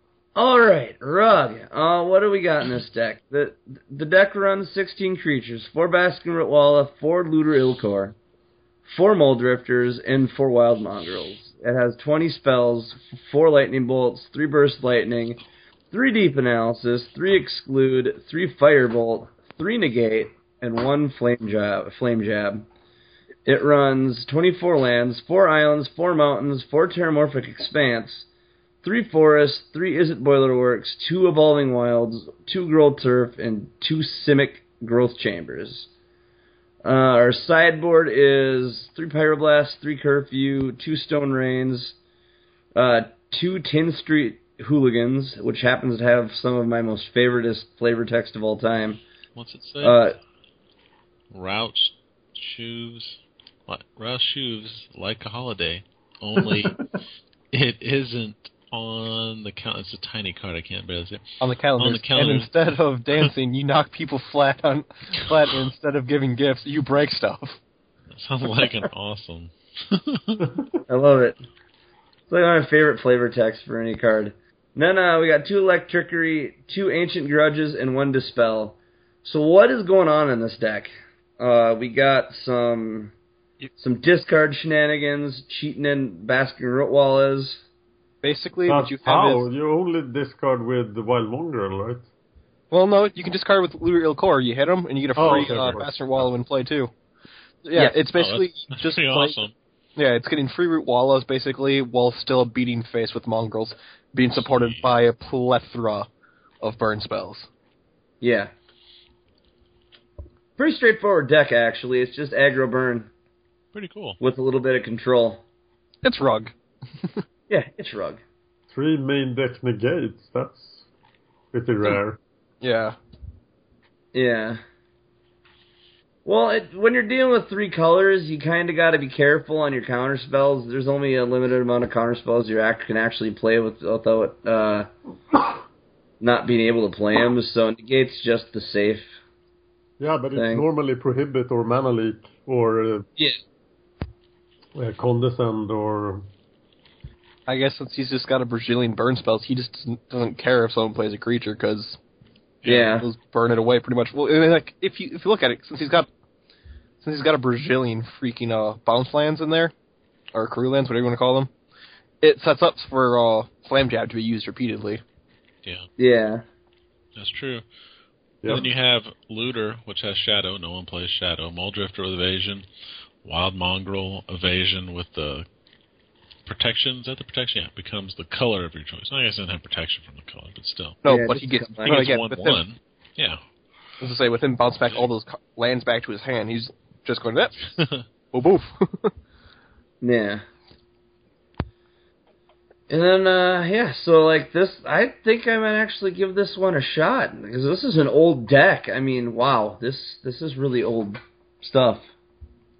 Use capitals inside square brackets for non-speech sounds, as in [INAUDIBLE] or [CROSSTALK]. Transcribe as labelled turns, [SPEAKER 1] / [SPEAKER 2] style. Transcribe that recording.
[SPEAKER 1] All right, Rug. Uh, what do we got in this deck? The the deck runs 16 creatures, four Baskin Ritwalla, four Looter Ilkor, four Mole Drifters, and four Wild Mongrels. It has 20 spells, four Lightning Bolts, three Burst Lightning, three Deep Analysis, three Exclude, three Firebolt, three Negate, and one Flame Jab. Flame Jab. It runs 24 lands, 4 islands, 4 mountains, 4 terramorphic expanse, 3 forests, 3 Izzet boilerworks, 2 evolving wilds, 2 growth turf, and 2 simic growth chambers. Uh, our sideboard is 3 pyroblast, 3 curfew, 2 stone rains, uh, 2 tin street hooligans, which happens to have some of my most favoriteest flavor text of all time.
[SPEAKER 2] What's it say?
[SPEAKER 1] Uh,
[SPEAKER 3] uh,
[SPEAKER 2] Rouch shoes, what? Rouch shoes like a holiday.
[SPEAKER 3] [LAUGHS]
[SPEAKER 2] Only it isn't on the count. It's a tiny card. I can't barely see. it.
[SPEAKER 3] On the calendar.
[SPEAKER 2] On the calendars.
[SPEAKER 3] And
[SPEAKER 2] [LAUGHS]
[SPEAKER 3] instead of dancing, you knock people flat on flat and instead of giving gifts, you break stuff.
[SPEAKER 2] That sounds like
[SPEAKER 3] [LAUGHS]
[SPEAKER 2] an awesome. [LAUGHS]
[SPEAKER 1] I love it. It's like one of my favorite flavor text for any card. No, no, we got two electricery, two ancient grudges, and one dispel. So what is going on in this deck? Uh, we got some some discard shenanigans, cheating in Baskin Rootwallas.
[SPEAKER 3] Basically
[SPEAKER 4] That's
[SPEAKER 3] what you have
[SPEAKER 4] how
[SPEAKER 3] is
[SPEAKER 4] you only discard with the wild mongrel, right?
[SPEAKER 3] well no, you can discard with Lure Ilkor. You hit them and you get a
[SPEAKER 4] Oh,
[SPEAKER 3] free
[SPEAKER 4] okay,
[SPEAKER 3] uh,
[SPEAKER 4] okay.
[SPEAKER 3] Master Wallow in play too. Yeah,
[SPEAKER 1] Yeah.
[SPEAKER 3] it's
[SPEAKER 2] [LAUGHS]
[SPEAKER 3] basically
[SPEAKER 2] oh, that's, that's
[SPEAKER 3] just
[SPEAKER 2] pretty
[SPEAKER 3] play-
[SPEAKER 2] awesome.
[SPEAKER 3] Yeah, it's getting free root wallows basically while still beating face with mongrels, being supported
[SPEAKER 2] Jeez.
[SPEAKER 3] by a plethora of burn spells.
[SPEAKER 1] Yeah. Pretty straightforward deck, actually. It's just aggro burn
[SPEAKER 2] Pretty cool.
[SPEAKER 1] with a little bit of control.
[SPEAKER 3] It's rug.
[SPEAKER 1] Yeah, it's rug.
[SPEAKER 4] Three main deck negates. That's pretty rare.
[SPEAKER 3] Yeah.
[SPEAKER 1] Yeah. Well, it, when you're dealing with three colors, you kind of got to be careful on your counter spells. There's only a limited amount of counter spells you act, can actually play with without uh, not being able to play them. So negates just the safe.
[SPEAKER 4] Yeah, but it's
[SPEAKER 1] Thanks.
[SPEAKER 4] normally prohibit or mana leak or uh,
[SPEAKER 1] Yeah.
[SPEAKER 4] uh, condescend or
[SPEAKER 3] I guess since he's just got a Brazilian burn spells, he just doesn't, doesn't care if someone plays a creature because
[SPEAKER 1] Yeah.
[SPEAKER 3] he'll burn it away pretty much. Well, I mean, like if you if you look at it, since he's got since he's got a Brazilian freaking uh bounce lands in there, or crew lands, whatever you want to call them, it sets up for uh slam jab to be used repeatedly.
[SPEAKER 2] Yeah,
[SPEAKER 1] Yeah.
[SPEAKER 2] that's true.
[SPEAKER 4] yeah.
[SPEAKER 2] And then you have Looter, which has Shadow. No one plays Shadow. Mole Drifter with Evasion. Wild Mongrel Evasion with the protection. Is that the protection? Yeah, it becomes the color of your choice. I guess it doesn't have protection from the color, but still.
[SPEAKER 3] No,
[SPEAKER 1] Oh, Yeah,
[SPEAKER 3] but
[SPEAKER 1] just
[SPEAKER 3] he gets
[SPEAKER 1] come back.
[SPEAKER 2] I
[SPEAKER 3] but
[SPEAKER 2] think it's
[SPEAKER 3] again,
[SPEAKER 2] 1
[SPEAKER 3] with him-
[SPEAKER 2] 1. Yeah.
[SPEAKER 3] As I say, with him bounce back all those co- lands back to his hand, he's just going that. Boof, boof. [LAUGHS]
[SPEAKER 1] Yeah. And then uh yeah, so like this I think I might actually give this one a shot because this is an old deck. I mean, wow, this this is really old stuff.